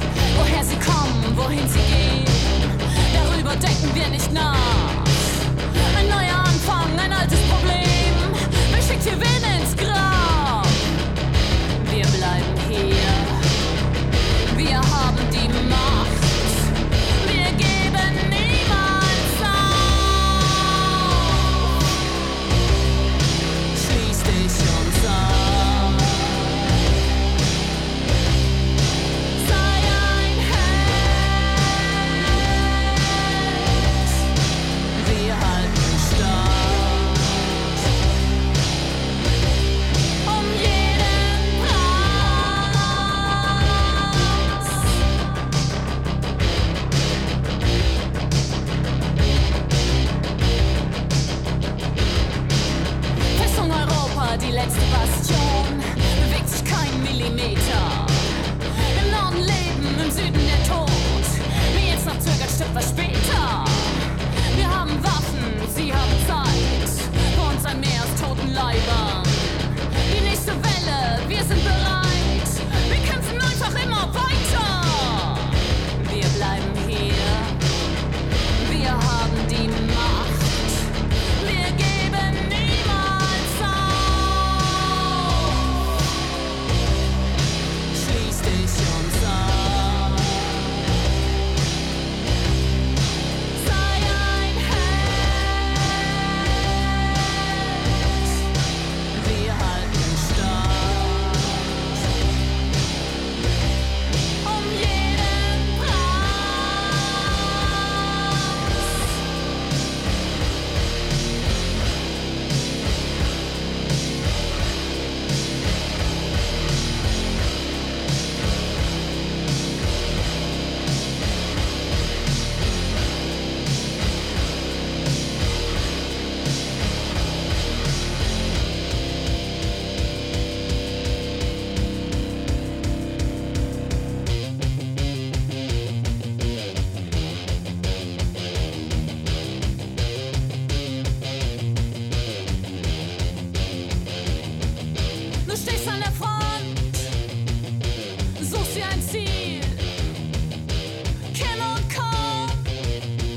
Woher sie kommen, wohin sie gehen. Darüber denken wir nicht nach. Ein neuer Anfang, ein altes Problem. Wer schickt hier wen ins Grab? Wir bleiben hier. Wir haben die Macht. Wir geben niemals auf. Schließ dich uns an. Sei ein Held. Wir halten stand. Um jeden Preis. Festung Europa, die letzte Bastion, bewegt sich kein Millimeter. Im Norden Leben, im Süden der Tod. Wer jetzt noch zögert, stirbt was später. Wir haben Waffen, sie haben Zeit. Vor uns ein Meer aus toten Leibern. Die nächste Welle, wir sind bereit. Wir kämpfen einfach immer weiter. Wir bleiben hier. Wir haben die Macht. Wir geben niemals auf. Schließ dich uns an. Sei ein Held. Wir halten stand. Um jeden Preis. Du stehst an der Front, suchst dir ein Ziel. Kim und Korn,